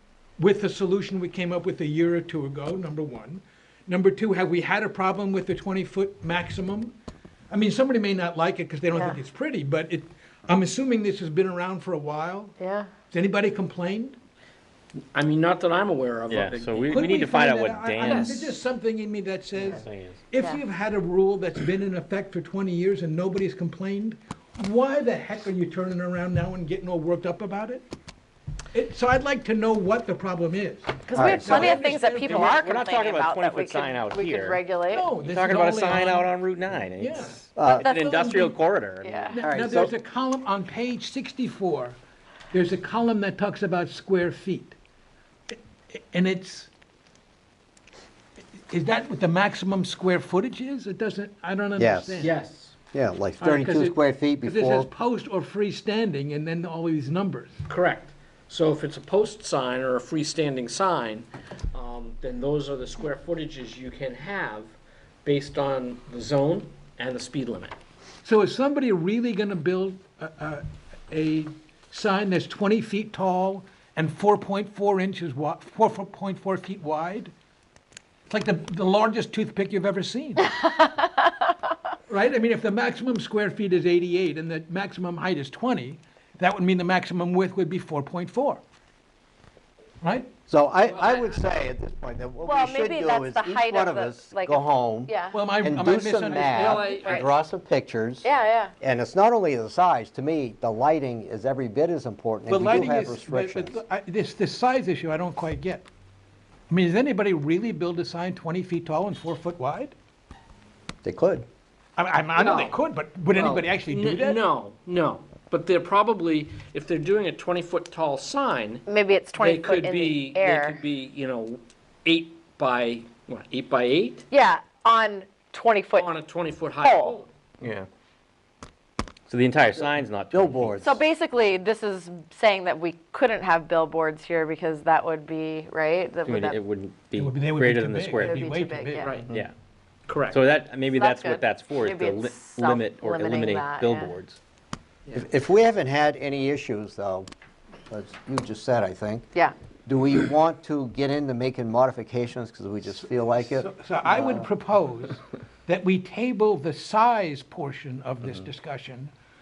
with the solution we came up with a year or two ago, number one? Number two, have we had a problem with the 20-foot maximum? I mean, somebody may not like it because they don't think Yeah. it's pretty, but it, I'm assuming this has been around for a while. Yeah. Has anybody complained? I mean, not that I'm aware of. Yeah, but- so we, Could we need to find out that what I- I mean, Dan's There's just something in me that says, thing is. if Yeah. you've had a rule that's been in effect for 20 years and nobody's complained, why the heck are you turning around now and getting all worked up about it? It, so I'd like to know what the problem is. Because All right, we have so- plenty of things that And people we're- are we're complaining not talking about about that we 20-foot sign out could, we could here. regulate. No, this We're is talking about a only sign on- out on Route 9. Yeah. It's Uh, But an that's what we- industrial corridor. Yeah. Now, All right, now so- there's a column on page 64, there's a column that talks about square feet. And it's, is that what the maximum square footage is? It doesn't, I don't Yes. understand. Yes, yeah, like All right, 'cause 32 it- square feet 'cause it says before, post or freestanding and then all these numbers. correct. So if it's a post sign or a freestanding sign, um, then those are the square footages you can have based on the zone and the speed limit. So is somebody really gonna build a, a, a sign that's twenty feet tall and four point four inches wi, four, four point four feet wide? It's like the, the largest toothpick you've ever seen. Right? I mean, if the maximum square feet is eighty-eight and the maximum height is twenty, that would mean the maximum width would be four point four. Right? so I, I would say at this point that what Well, we should maybe do that's is the each height one of of the- us like go a- home Yeah. Well, am I, am and I do some misunderstanding? math, misunderstanding? and draw some pictures. Yeah, yeah. And it's not only the size, to me, the lighting is every bit as important, But and we do lighting have is, but- restrictions. but I- this, this size issue, I don't quite get. I mean, does anybody really build a sign 20 feet tall and four foot wide? They could. I, I I know they No. could, but would anybody Well, actually do n- that? No, no. But they're probably, if they're doing a 20-foot tall sign, Maybe it's 20 they foot could in be, the they could air. be, you know, eight by, what, eight by eight Yeah, on 20 on foot. a 20-foot high Pole. pole. Yeah. So the entire sign's not. 20 feet. Billboards. So basically, this is saying that we couldn't have billboards here because that would be, right? That I would mean, that- it wouldn't be It would be- they would be greater too than the big. square It'd They'd feet. be way too big, yeah. Right, Yeah. correct. So that, maybe So that's that's good. what that's for, is Maybe to li- it's limit or self-limiting eliminate that, yeah. billboards. If- If we haven't had any issues, though, as you just said, I think, Yeah. do we want to get into making modifications because we just feel like it? So so I would propose that we table the size portion of Mm-hmm. this discussion